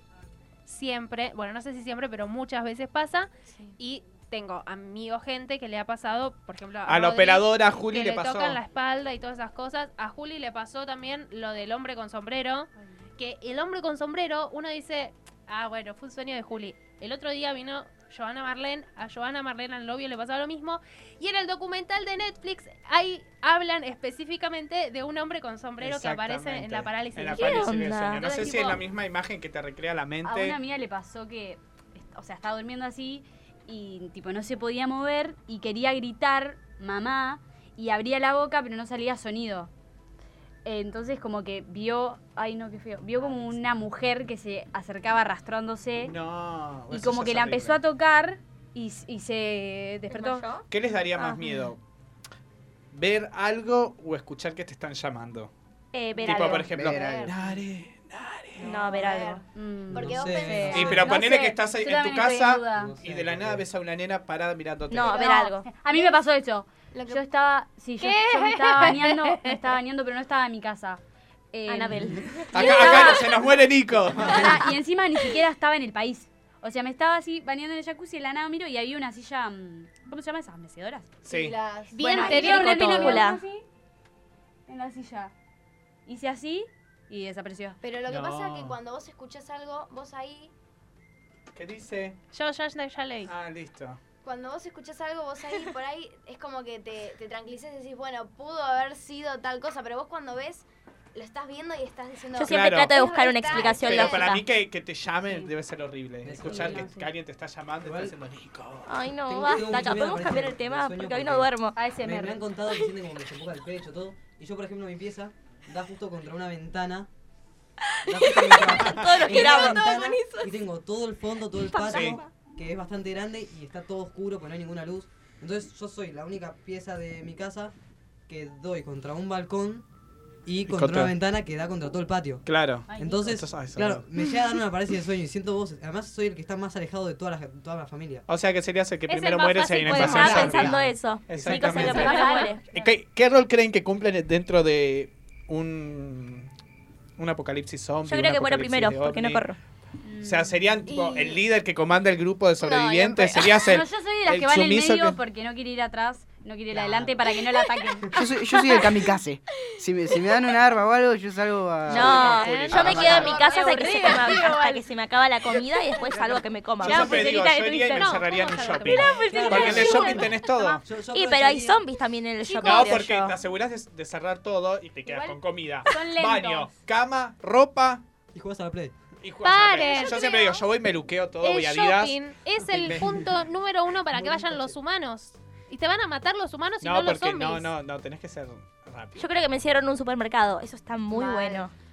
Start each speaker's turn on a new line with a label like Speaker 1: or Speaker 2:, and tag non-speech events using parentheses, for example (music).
Speaker 1: Siempre, bueno, no sé si siempre, pero muchas veces pasa. Y tengo amigos, gente que le ha pasado, por ejemplo, a,
Speaker 2: A la
Speaker 1: Rodri,
Speaker 2: operadora a Juli
Speaker 1: que
Speaker 2: le
Speaker 1: le
Speaker 2: pasó.
Speaker 1: tocan la espalda y todas esas cosas. A Juli le pasó también lo del hombre con sombrero. Que el hombre con sombrero, uno dice, ah, bueno, fue un sueño de Juli. El otro día vino Joana Marlene, a Joana Marlene al novio le pasaba lo mismo. Y en el documental de Netflix, ahí hablan específicamente de un hombre con sombrero que aparece en la
Speaker 2: Exactamente.
Speaker 1: parálisis.
Speaker 2: En la
Speaker 1: ¿Qué?
Speaker 2: parálisis del
Speaker 3: onda?
Speaker 2: sueño. No
Speaker 4: Entonces,
Speaker 2: sé si
Speaker 4: tipo,
Speaker 2: es la misma imagen que te recrea la
Speaker 4: A una
Speaker 2: mente.
Speaker 4: amiga le pasó que, o sea, estaba durmiendo así y tipo no se podía mover y quería gritar mamá y abría la boca pero no salía sonido. Entonces como que vio, ay no, qué feo, vio como una mujer que se acercaba arrastrándose
Speaker 2: No.
Speaker 4: y
Speaker 2: eso
Speaker 4: como
Speaker 2: ya
Speaker 4: que
Speaker 2: es
Speaker 4: la
Speaker 2: horrible.
Speaker 4: empezó a tocar y, s- y se despertó.
Speaker 2: ¿Qué les daría
Speaker 3: Ah.
Speaker 2: más miedo? ¿Ver algo o escuchar que te están llamando?
Speaker 3: Eh, ver
Speaker 2: tipo,
Speaker 3: algo.
Speaker 2: por ejemplo,
Speaker 5: Ver algo.
Speaker 2: Nare.
Speaker 3: No, ver algo.
Speaker 4: Mm.
Speaker 6: Porque
Speaker 7: No
Speaker 6: vos
Speaker 7: sé,
Speaker 6: pensás.
Speaker 7: no
Speaker 2: Y
Speaker 7: sé.
Speaker 2: pero
Speaker 4: No
Speaker 2: ponele
Speaker 4: sé,
Speaker 2: que estás ahí
Speaker 4: yo
Speaker 2: en tu
Speaker 4: también estoy en
Speaker 2: casa
Speaker 4: duda.
Speaker 7: No sé,
Speaker 2: y de la
Speaker 7: no
Speaker 2: nada
Speaker 7: sé.
Speaker 2: ves a una nena parada mirándote.
Speaker 3: No, a ver
Speaker 4: No,
Speaker 3: algo.
Speaker 4: A mí me pasó eso.
Speaker 6: Lo que-
Speaker 4: Yo estaba, sí, yo, yo me estaba bañando, me estaba bañando, pero no estaba en mi casa. Eh,
Speaker 3: Anabel.
Speaker 2: Acá, acá se nos muere Nico.
Speaker 4: Pará, y encima ni siquiera estaba en el país. O sea, me estaba así bañando en el jacuzzi y de la nada miro y había una silla. mm, ¿Cómo se llama esas mecedoras?
Speaker 2: Sí.
Speaker 6: Las-
Speaker 1: Bien
Speaker 6: Bueno,
Speaker 1: te-
Speaker 4: Había
Speaker 1: Tétrico
Speaker 4: una
Speaker 1: todo.
Speaker 4: película así, en la silla. Hice así y desapareció.
Speaker 6: pero lo que
Speaker 2: No.
Speaker 6: pasa es que cuando vos escuchás algo, vos ahí,
Speaker 2: ¿Qué dice?
Speaker 1: Yo ya, ya- ya leí.
Speaker 2: Ah, listo.
Speaker 6: cuando vos escuchás algo, vos
Speaker 3: (laughs)
Speaker 6: ahí, por ahí, es como que te, te tranquilizás y decís, bueno, pudo haber sido tal cosa, pero vos cuando ves, lo estás viendo y estás diciendo.
Speaker 3: Yo siempre trato de buscar una explicación
Speaker 2: Pero
Speaker 3: lógica.
Speaker 2: para mí que, que te llamen debe ser horrible. Escuchar que, que alguien te está llamando y está diciendo Nico.
Speaker 3: Ay, no,
Speaker 2: Tengo-
Speaker 3: basta,
Speaker 2: tengo
Speaker 3: ya
Speaker 2: mucho miedo
Speaker 3: podemos
Speaker 2: con
Speaker 3: cambiar
Speaker 2: esto,
Speaker 3: el tema
Speaker 2: sueño
Speaker 3: porque hoy no
Speaker 2: porque-
Speaker 3: duermo.
Speaker 7: Me, me
Speaker 3: (laughs)
Speaker 7: han contado que sienten como que se empuja el pecho, todo. Y yo, por ejemplo, mi pieza da justo contra una ventana. Da
Speaker 3: (laughs)
Speaker 7: justo contra-
Speaker 3: Todos los
Speaker 7: en
Speaker 3: que
Speaker 7: una
Speaker 3: grabo, todos
Speaker 7: ventana,
Speaker 3: buenísimos.
Speaker 7: Y tengo todo el fondo, todo el
Speaker 3: Un fantasma.
Speaker 7: patio, que es bastante grande y está todo oscuro, pues no hay ninguna luz. Entonces, yo soy la única pieza de mi casa que doy contra un balcón y contra
Speaker 2: contra-
Speaker 7: una ventana que da contra todo el patio.
Speaker 2: Claro. Ay,
Speaker 7: Entonces,
Speaker 2: Nico. Entonces, ay,
Speaker 7: claro,
Speaker 2: son-
Speaker 7: me llega a
Speaker 2: (laughs)
Speaker 7: dar una parálisis de sueño y siento voces. Además, soy el que está más alejado de toda la, toda la familia.
Speaker 2: O sea que serías el que
Speaker 7: Es el
Speaker 2: primero
Speaker 7: más
Speaker 2: muere si
Speaker 7: fácil,
Speaker 2: hay una
Speaker 3: pues,
Speaker 7: puede
Speaker 2: invasión
Speaker 7: morir.
Speaker 2: zombie.
Speaker 7: Estaba pensando eso. Nico es el que
Speaker 2: Exactamente.
Speaker 7: primero
Speaker 3: muere.
Speaker 2: ¿Qué, qué rol creen que cumplen dentro de un, un apocalipsis zombie?
Speaker 3: Yo creo
Speaker 2: un
Speaker 3: que muero
Speaker 2: apocalipsis
Speaker 3: primero,
Speaker 2: de
Speaker 3: porque no
Speaker 2: ovni?
Speaker 3: corro.
Speaker 2: O
Speaker 4: Mm.
Speaker 2: sea, serían tipo, el líder que comanda el grupo de sobrevivientes.
Speaker 4: Ah, No,
Speaker 2: serías el.
Speaker 4: yo soy de las
Speaker 2: el
Speaker 4: que va en el
Speaker 2: sumiso
Speaker 4: medio
Speaker 2: que-
Speaker 4: porque no quiere ir atrás, no quiere ir adelante para que no la
Speaker 2: (laughs)
Speaker 4: ataquen.
Speaker 5: Yo soy, yo soy el kamikaze. Si me, si me dan un arma o algo, yo salgo a.
Speaker 3: No, eh,
Speaker 5: a-
Speaker 3: yo me
Speaker 5: a
Speaker 3: quedo en
Speaker 5: matar.
Speaker 3: mi casa hasta que, se
Speaker 4: Aburrida,
Speaker 3: coma-
Speaker 4: tío,
Speaker 3: hasta que se me acaba la comida y después salgo a que me coma.
Speaker 2: Yo siempre digo, yo iría y me encerraría en un shopping.
Speaker 7: pues,
Speaker 2: Porque en el shopping tenés todo.
Speaker 3: Y pero hay zombies también en el shopping.
Speaker 2: No,
Speaker 3: creo
Speaker 2: porque
Speaker 3: yo.
Speaker 2: te aseguras de, de cerrar todo y te quedas con comida,
Speaker 3: son lentos.
Speaker 2: baño, cama, ropa
Speaker 7: y juegas a la play.
Speaker 2: y juegas a la
Speaker 1: Paren,
Speaker 2: Play. Yo
Speaker 1: yo
Speaker 2: siempre digo, yo voy y me luqueo todo,
Speaker 1: El
Speaker 2: voy a Adidas.
Speaker 1: shopping es
Speaker 2: Me- (laughs)
Speaker 1: el punto número uno para que vayan los humanos. Y te van a matar los humanos y no,
Speaker 2: No,
Speaker 1: los
Speaker 2: porque
Speaker 1: zombies.
Speaker 2: no, no, no, tenés que ser rápido.
Speaker 3: Yo creo que me encierro en un supermercado. Eso está muy
Speaker 1: Mal.
Speaker 3: bueno.